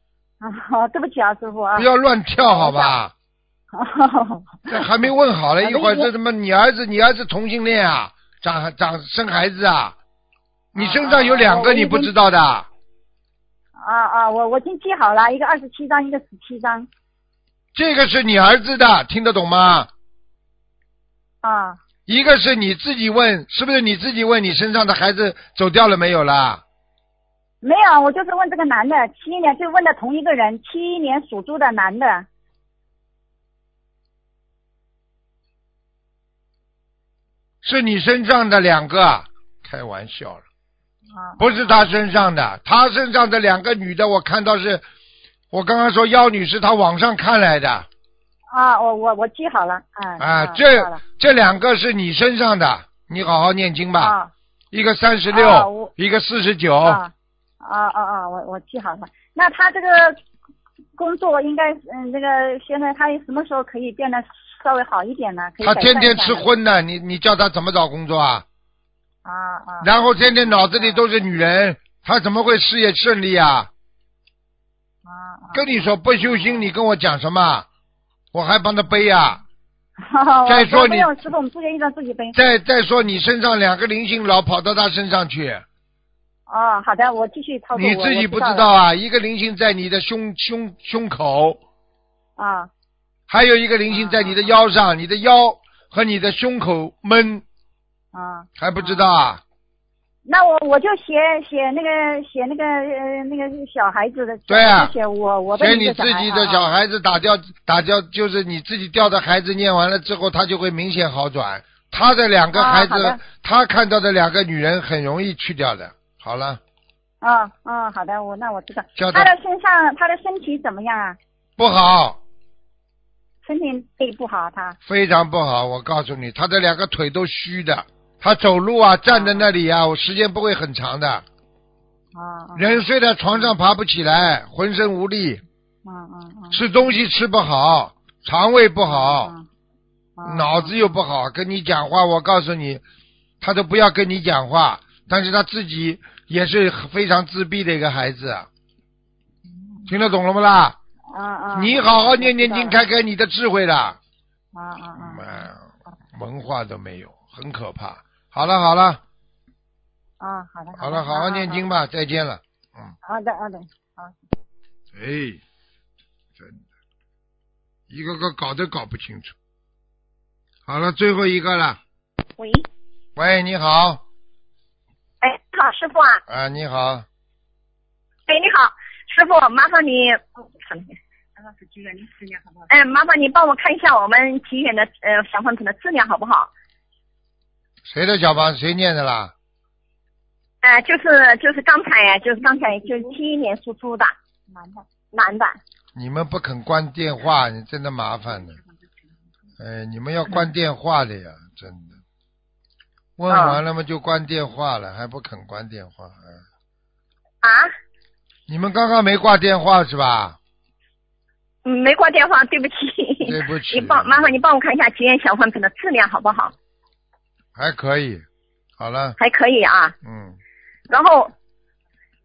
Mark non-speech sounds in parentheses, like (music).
啊， (laughs) 好对不起啊，师傅啊不。要乱跳好吧。这还没问好好呢，的一会儿已经这他妈你儿子，你儿子同性恋啊，长长生孩子啊，你身上有两啊个我已你不经知道 (laughs) 的，啊啊，我我已经记好了，一个二十七张，一个十七张。这个是你儿子的，听得懂吗？啊一个是你自己问，是不是你自己问你身上的孩子走掉了没有啦？没有，我就是问这个男的，七一年就问的同一个人，七一年属猪的男的。啊是你身上的两个，开玩笑了，啊，不是他身上的，他身上的两个女的，我看到是，我刚刚说妖女是他网上看来的啊，我我我记好了，啊啊，记好这了这两个是你身上的，你好好念经吧。啊一个三十啊六我，一个四十九，啊啊啊啊，我我记好了。那他这个工作应该，嗯，这个现在他什么时候可以变得稍微好一点呢？可以他改天善天一下吃呢荤的，你你叫他怎么找工作啊？啊啊，然后天天脑子里都是女人，他怎么会事业顺利啊？啊 (laughs) 跟你说不修心，你跟我讲什么？我还帮他背啊！啊，再说没你有师傅，我们自己遇到自己背。再再说你身上两个灵性老跑到他身上去，哦，好的，我继续操作。你我自己我知不知道道了啊？一个灵性在你的胸胸胸口，啊还有一个灵性在你的腰上，你的腰和你的胸口闷，啊。还不知道啊？那我我就写写那个写那个呃那个小孩子的，对啊就写我哦我所的以一你个自己的啊小孩子打掉打掉，就是你自己掉的孩子念完了之后，他就会明显好转。他的两个啊孩好子的，他看到的两个女人很容易去掉的。好了，啊啊，好的，我那我知道。叫他他的身上，他的身体怎么样啊？不好，身体背不好，他非常不好。我告诉你，他的两个腿都虚的，他走路啊，站在那里啊，我时间不会很长的。啊，嗯人睡在床上爬不起来，浑身无力，嗯嗯嗯，吃东西吃不好，肠胃不好。嗯，嗯脑子又不好，跟你讲话，我告诉你，他都不要跟你讲话，但是他自己也是非常自闭的一个孩子，听得懂了吗啦？嗯嗯，你好好念我知念道经，了开开你的智慧啦，嗯嗯嗯，嗯，文化都没有，很可怕。好了好了啊，好的，好了，好好念经吧。吧，再见了。好的，好的，哎，真的，一个个搞都搞不清楚。好了，最后一个了。喂，喂，你好，哎，你好，师傅啊，啊，你好，哎，你好，师傅，麻烦你，哎，麻烦你帮我看一下我们体检的呃小黄品的质量好不好？谁的小房谁念的啦？哎、就是就是刚才呀，就是刚才就是七一年属猪的男的，男的，你们不肯关电话，你真的麻烦了。哎，你们要关电话的呀，真的。问完了嘛就关电话了，还不肯关电话。嗯啊，你们刚刚没挂电话是吧？嗯没挂电话，对不起。对不起你帮麻烦你帮我看一下体检小黄品的质量好不好？还可以，好了，还可以啊。嗯，然后，